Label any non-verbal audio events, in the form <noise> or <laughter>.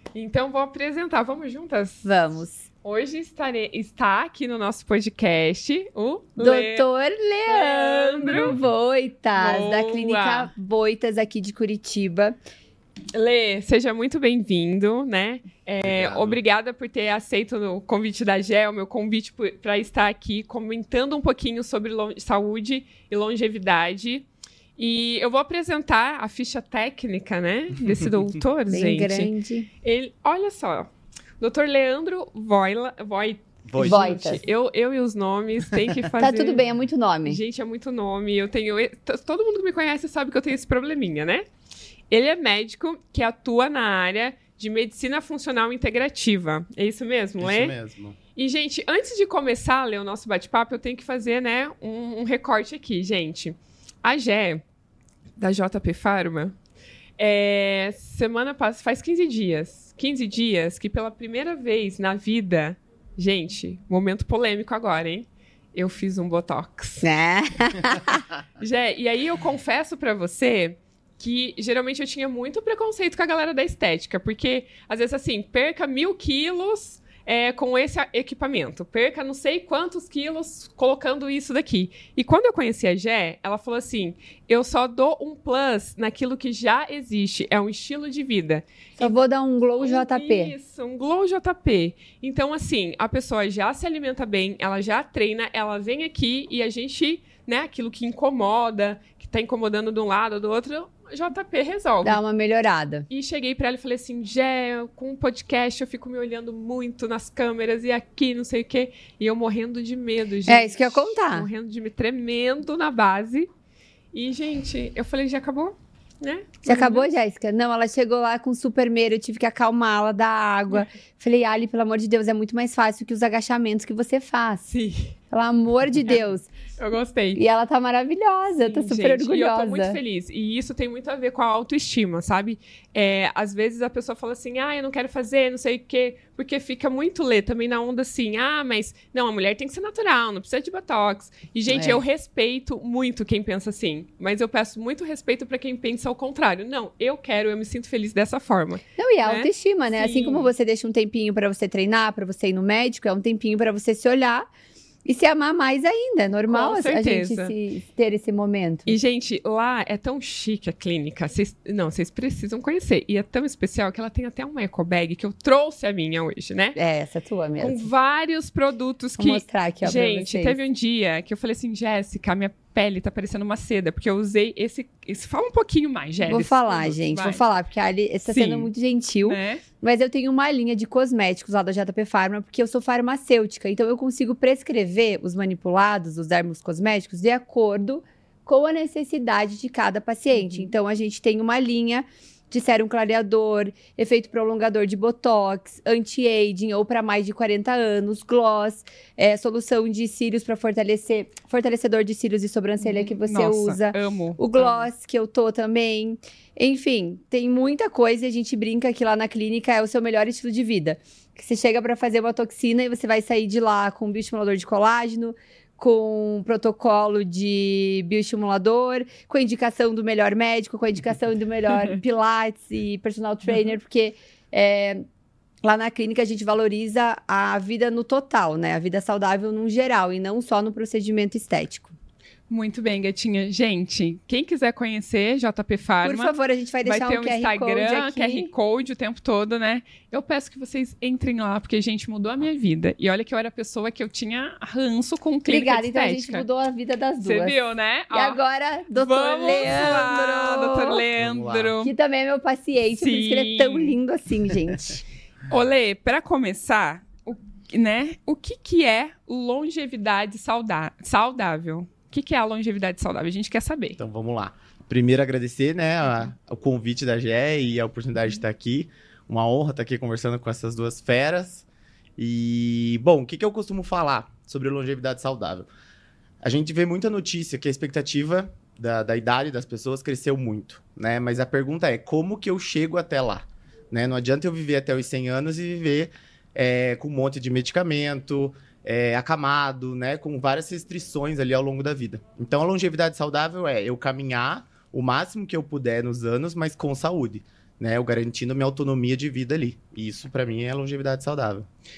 Então, vou apresentar. Vamos juntas? Vamos. Hoje estarei, está aqui no nosso podcast o Le- Doutor Leandro Leandro. Boitas, da Boa. Clínica Boitas aqui de Curitiba. Lê, seja muito bem-vindo, né? É, obrigada por ter aceito o convite da GE, o meu convite para estar aqui comentando um pouquinho sobre saúde e longevidade. E eu vou apresentar a ficha técnica, né, desse <laughs> doutor, Bem gente. grande. Ele, olha só, Dr. Leandro Voila, Voi, Voit. Voit. gente, eu, eu e os nomes tem que <laughs> fazer. Tá tudo bem, é muito nome. Gente, é muito nome. Eu tenho. Todo mundo que me conhece sabe que eu tenho esse probleminha, né? Ele é médico que atua na área de medicina funcional integrativa. É isso mesmo, Isso Lê? mesmo. E, gente, antes de começar a ler o nosso bate-papo, eu tenho que fazer, né, um, um recorte aqui, gente. A Gé, da JP Pharma, é, semana passada, faz 15 dias, 15 dias que pela primeira vez na vida, gente, momento polêmico agora, hein? Eu fiz um Botox. É. <laughs> Jé, e aí eu confesso pra você que geralmente eu tinha muito preconceito com a galera da estética, porque às vezes assim, perca mil quilos é, com esse equipamento, perca não sei quantos quilos colocando isso daqui. E quando eu conheci a Jé, ela falou assim: eu só dou um plus naquilo que já existe, é um estilo de vida. Só vou dar um glow JP. Isso, um Glow JP. Então, assim, a pessoa já se alimenta bem, ela já treina, ela vem aqui e a gente, né, aquilo que incomoda, que tá incomodando de um lado ou do outro, JP resolve. Dá uma melhorada. E cheguei pra ela e falei assim, Jé, com o podcast eu fico me olhando muito nas câmeras e aqui, não sei o quê. E eu morrendo de medo, gente. É isso que eu ia contar. Morrendo de medo, tremendo na base. E, gente, eu falei, já acabou? Né? Já acabou, Jéssica? Não, ela chegou lá com super medo, eu tive que acalmá-la, dar água. Falei, Ali, pelo amor de Deus, é muito mais fácil que os agachamentos que você faz. Sim, Pelo amor de <laughs> Deus. Eu gostei. E ela tá maravilhosa, eu tô Sim, super gente, E eu orgulhosa. tô muito feliz. E isso tem muito a ver com a autoestima, sabe? É, às vezes a pessoa fala assim, ah, eu não quero fazer, não sei o quê, porque fica muito lê também na onda assim, ah, mas não, a mulher tem que ser natural, não precisa de botox. E, gente, É. eu respeito muito quem pensa assim, mas eu peço muito respeito pra quem pensa ao contrário. Não, eu quero, eu me sinto feliz dessa forma. Não, e a né? autoestima, né? Assim Sim. como você deixa um tempinho pra você treinar, pra você ir no médico, é um tempinho pra você se olhar e se amar mais ainda. É normal Com a gente se, ter esse momento. E, gente, lá é tão chique a clínica. Vocês, não, vocês precisam conhecer. E é tão especial que ela tem até uma eco bag que eu trouxe a minha hoje, né? É, essa é tua Com mesmo. vários produtos Vou que mostrar aqui, ó, Gente, teve um dia que eu falei assim, Jéssica, minha pele tá parecendo uma seda, porque eu usei esse. esse fala um pouquinho mais, Jéssica. Vou falar, gente, vou falar, porque a Ali está Sim. sendo muito gentil. Né? Mas eu tenho uma linha de cosméticos lá da JP Pharma, porque eu sou farmacêutica. Então eu consigo prescrever os manipulados, os dermos cosméticos, de acordo com a necessidade de cada paciente. Uhum. Então a gente tem uma linha de sérum clareador, efeito prolongador de botox, anti-aging ou para mais de 40 anos, gloss, é, solução de cílios para fortalecer, fortalecedor de cílios e sobrancelha que você Nossa, usa. Amo. O gloss que eu tô também. Enfim, tem muita coisa e a gente brinca que lá na clínica é o seu melhor estilo de vida. Que você chega pra fazer uma toxina e você vai sair de lá com bioestimulador de colágeno, com um protocolo de bioestimulador, com a indicação do melhor médico, com a indicação do melhor <laughs> pilates e personal trainer, porque é, lá na clínica a gente valoriza a vida no total, né? A vida saudável num geral e não só no procedimento estético. Muito bem, gatinha. Gente, quem quiser conhecer JP Pharma. Por favor, a gente vai Vai deixar ter um um QR Instagram, Code aqui. QR Code o tempo todo, né? Eu peço que vocês entrem lá, porque, gente, mudou a minha vida. E olha que eu era a pessoa que eu tinha ranço com clínica Obrigada, então a gente mudou a vida das Você duas. viu, né? E agora, doutor Vamos Leandro. lá, doutor Leandro. Que também é meu paciente, por isso que ele é tão Sim. lindo assim, gente. <laughs> Olê, para começar, o, né, o que, que é longevidade saudável? O que, que é a longevidade saudável? A gente quer saber. Então vamos lá. Primeiro agradecer, né, a- o convite da GE e a oportunidade de estar aqui. Uma honra estar aqui conversando com essas duas feras. E, bom, o que, que eu costumo falar sobre longevidade saudável? A gente vê muita notícia que a expectativa da, da idade das pessoas cresceu muito, né? Mas a pergunta é, como que eu chego até lá? Né? Não adianta eu viver até os 100 anos e viver é, com um monte de medicamento, é, acamado, né? Com várias restrições ali ao longo da vida. Então, a longevidade saudável é eu caminhar o máximo que eu puder nos anos, mas com saúde né, eu garantindo minha autonomia de vida ali. E isso, para mim, é longevidade saudável.